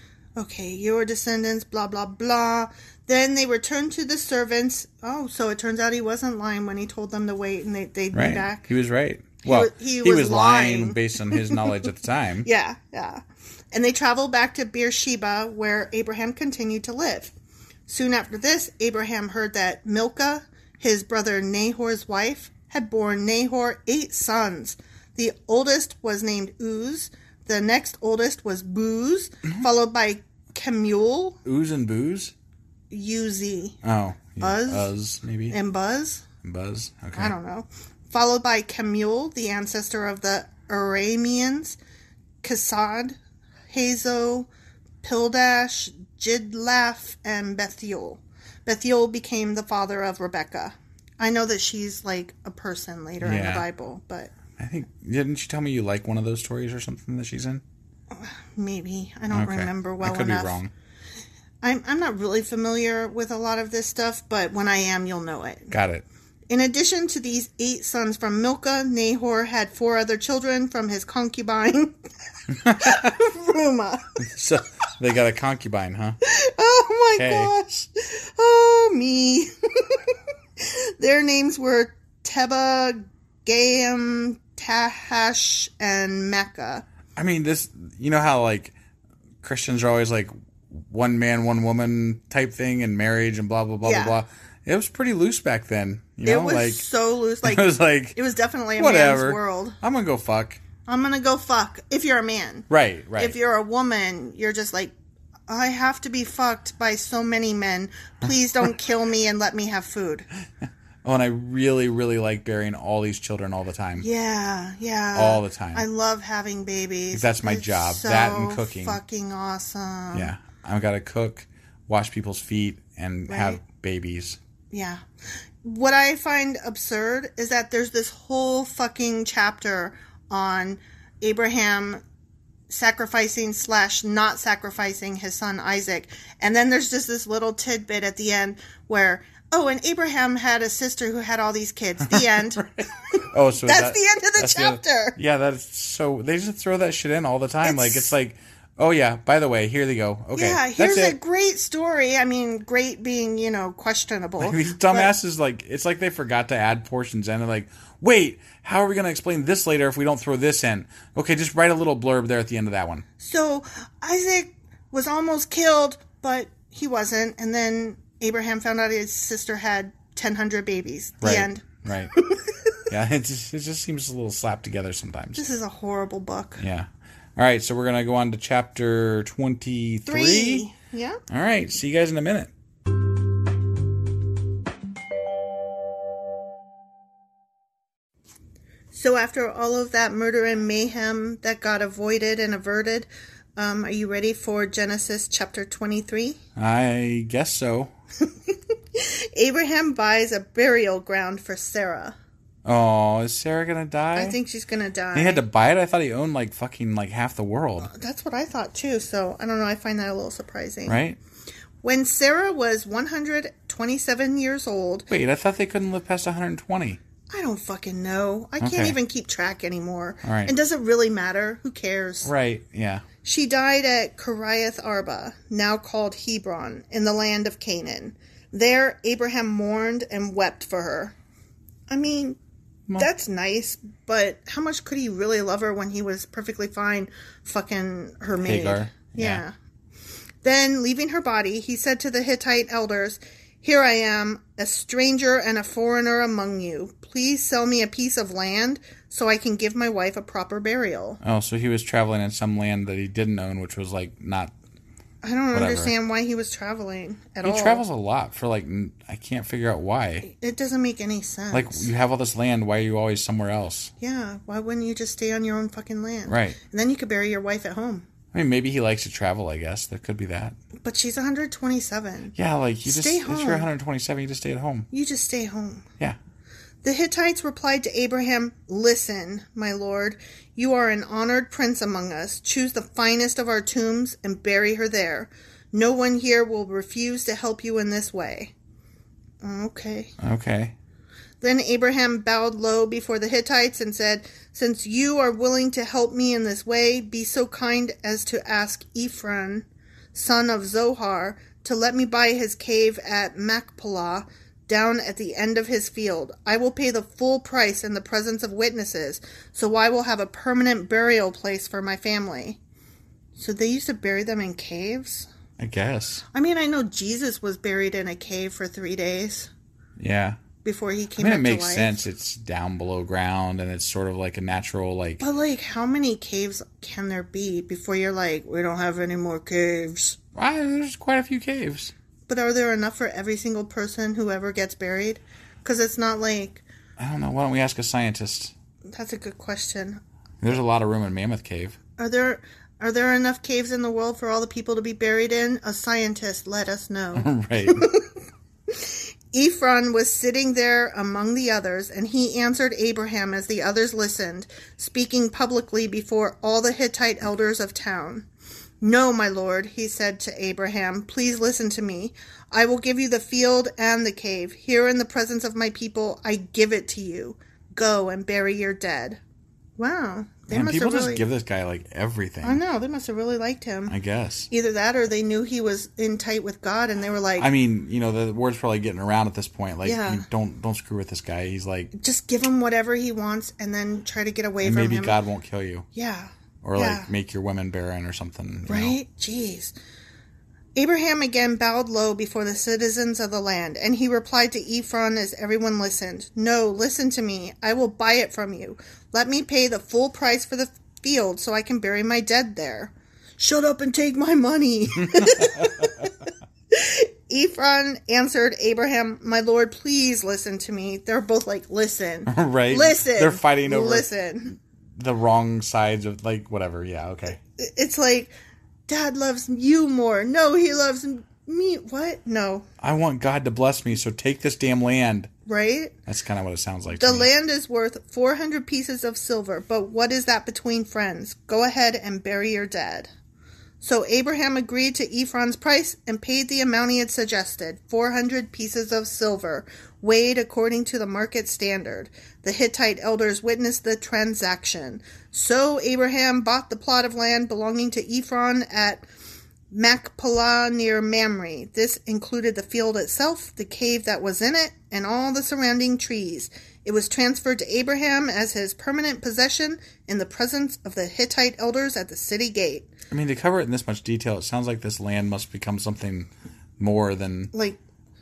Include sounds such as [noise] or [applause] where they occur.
Okay, your descendants, blah, blah, blah. Then they returned to the servants. Oh, so it turns out he wasn't lying when he told them to wait and they, they'd Right, be back. he was right. Well, wa- he, he was was, lying. lying. based on his knowledge at the time. Yeah, yeah. And they traveled back to Beersheba, where Abraham continued to live. Soon after this, Abraham heard that Milcah, his brother Nahor's wife, had borne Nahor eight sons. The oldest was named Uz, the next oldest was Booz, Mm-hmm. followed by Kemuel, Ooze and booze. Uz, Oh, yeah. Buzz? Uzz, maybe and Buzz. Buzz. Okay, I don't know. Followed by Camule, the ancestor of the Arameans, Kasad, Hazo, Pildash, Jidlaf, and Bethuel. Bethuel became the father of Rebecca. I know that she's like a person later in the Yeah. Bible, but I think didn't you tell me you like one of those stories or something that she's in? maybe I don't Okay. remember well I could enough. be wrong. I'm I'm not really familiar with a lot of this stuff, but when I am, you'll know it. Got it. [laughs] In addition to these eight sons from Milcah, Nahor had four other children from his concubine, [laughs] Ruma. So They got a concubine, huh? Oh my Hey. gosh. Oh me. [laughs] Their names were Teba, Gam, Tahash, and Mecca. I mean, this. You know how like Christians are always like one man, one woman type thing, and marriage and blah blah blah Yeah. blah blah. It was pretty loose back then. You it know, was like [laughs] so loose. Like it was like it was definitely a whatever. man's world. I'm gonna go fuck. I'm gonna go fuck if you're a man. Right, right. If you're a woman, you're just like, I have to be fucked by so many men. [laughs] Please don't kill me and let me have food. Oh, and I really, really like burying all these children all the time. Yeah, yeah. All the time. I love having babies. That's my It's job. so That and cooking. Fucking awesome. Yeah. I've got to cook, wash people's feet, and have babies. Yeah. What I find absurd is that there's this whole fucking chapter on Abraham sacrificing slash not sacrificing his son Isaac. And then there's just this little tidbit at the end where, oh, and Abraham had a sister who had all these kids. [laughs] The end. [laughs] Oh, so That's that- the end of the that's chapter. yeah, that's so. They just throw that shit in all the time. like it's like, oh yeah. By the way, here they go. Okay, yeah, that's here's a it. great story. I mean, great being, you know, questionable. These but- dumbasses like it's like they forgot to add portions in. They're like, wait, how are we gonna explain this later if we don't throw this in? Okay, just write a little blurb there at the end of that one. So Isaac was almost killed, but he wasn't. And then Abraham found out his sister had 1,000 babies. The Right. end. [laughs] Right. yeah, it just, it just seems a little slapped together sometimes. This is a horrible book. Yeah. All right, so we're going to go on to chapter 23. Three. Yeah. All right, see you guys in a minute. So after all of that murder and mayhem that got avoided and averted, um, are you ready for Genesis chapter 23? I guess so. Abraham buys a burial ground for Sarah. Oh, is Sarah going to die? I Uh, think she's going to die. he had to buy it. I thought he owned like fucking like half the world, That's what I thought too. So I don't know. I find that a little surprising. right? When Sarah was 127 years old, Wait, I thought they couldn't live past 120. I don't fucking know. I can't Okay. even keep track anymore. All right. And does it really matter? Who cares? Right, yeah. She died at Kiriath Arba, now called Hebron, in the land of Canaan. There, Abraham mourned and wept for her. I mean, that's nice, but how much could he really love her when he was perfectly fine fucking her maid? Hagar, yeah. yeah. Then, leaving her body, he said to the Hittite elders, Here I am, a stranger and a foreigner among you. Please sell me a piece of land so I can give my wife a proper burial. Oh, so he was traveling in some land that he didn't own, which was like not. I don't Whatever. understand why he was traveling at He all. travels a lot for like n- I can't figure out why. It doesn't make any sense. Like you have all this land, why are you always somewhere else? yeah, why wouldn't you just stay on your own fucking land? Right. And then you could bury your wife at home. I mean, maybe he likes to travel. I guess there could be that. But she's 127. Yeah, like you Stay just if home. you're 127, you just stay at home. You just stay home. Yeah. The Hittites replied to Abraham, Listen, my lord, you are an honored prince among us. Choose the finest of our tombs and bury her there. No one here will refuse to help you in this way. Okay. Okay. Then Abraham bowed low before the Hittites and said, Since you are willing to help me in this way, be so kind as to ask Ephron, son of Zohar, to let me buy his cave at Machpelah, down at the end of his field. I will pay the full price in the presence of witnesses, so I will have a permanent burial place for my family. So they used to bury them in caves? I guess. I mean, I know Jesus was buried in a cave for three days Yeah. before he I came mean, back it makes to life. sense. It's down below ground, and it's sort of like a natural, like But like, how many caves can there be before you're like, we don't have any more caves? ah, there's quite a few caves. But are there enough for every single person who ever gets buried? Because it's not like I don't know. Why don't we ask a scientist? that's a good question. There's a lot of room in Mammoth Cave. [laughs] Are there are there enough caves in the world for all the people to be buried in? A scientist, let us know. [laughs] right. Ephron was sitting there among the others, and he answered Abraham as the others listened, speaking publicly before all the Hittite elders of town. No, my lord, he said to Abraham, please listen to me. I will give you the field and the cave. Here in the presence of my people, I give it to you. Go and bury your dead. Wow, They Man, must people have just really- give this guy like everything. I know they must have really liked him. I guess. Either that, or they knew he was in tight with God, and they were like, I mean, you know, the word's probably getting around at this point. Like, Yeah. you don't don't screw with this guy. He's like, just give him whatever he wants, and then try to get away and from maybe him. God won't kill you, Yeah. or Yeah. like make your women barren or something. you know? Right? Jeez. Abraham again bowed low before the citizens of the land, and he replied to Ephron as everyone listened No, listen to me. I will buy it from you. Let me pay the full price for the field so I can bury my dead there. Shut up and take my money. [laughs] Ephron answered Abraham, My lord, please listen to me. They're both like, Listen. [laughs] Right. Listen. They're fighting over- Listen. The wrong sides of like whatever. Yeah. Okay. it's like dad loves you more no he loves me what no I want God to bless me, so take this damn land. right That's kind of what it sounds like. the to me. land is worth 400 pieces of silver but what is that between friends go ahead and bury your dead so abraham agreed to ephron's price and paid the amount he had suggested 400 pieces of silver weighed according to the market standard the hittite elders witnessed the transaction so abraham bought the plot of land belonging to ephron at Machpelah near Mamre. This included the field itself, the cave that was in it, and all the surrounding trees. It was transferred to Abraham as his permanent possession in the presence of the Hittite elders at the city gate. I mean, to cover it in this much detail, it sounds like this land must become something more than. Like,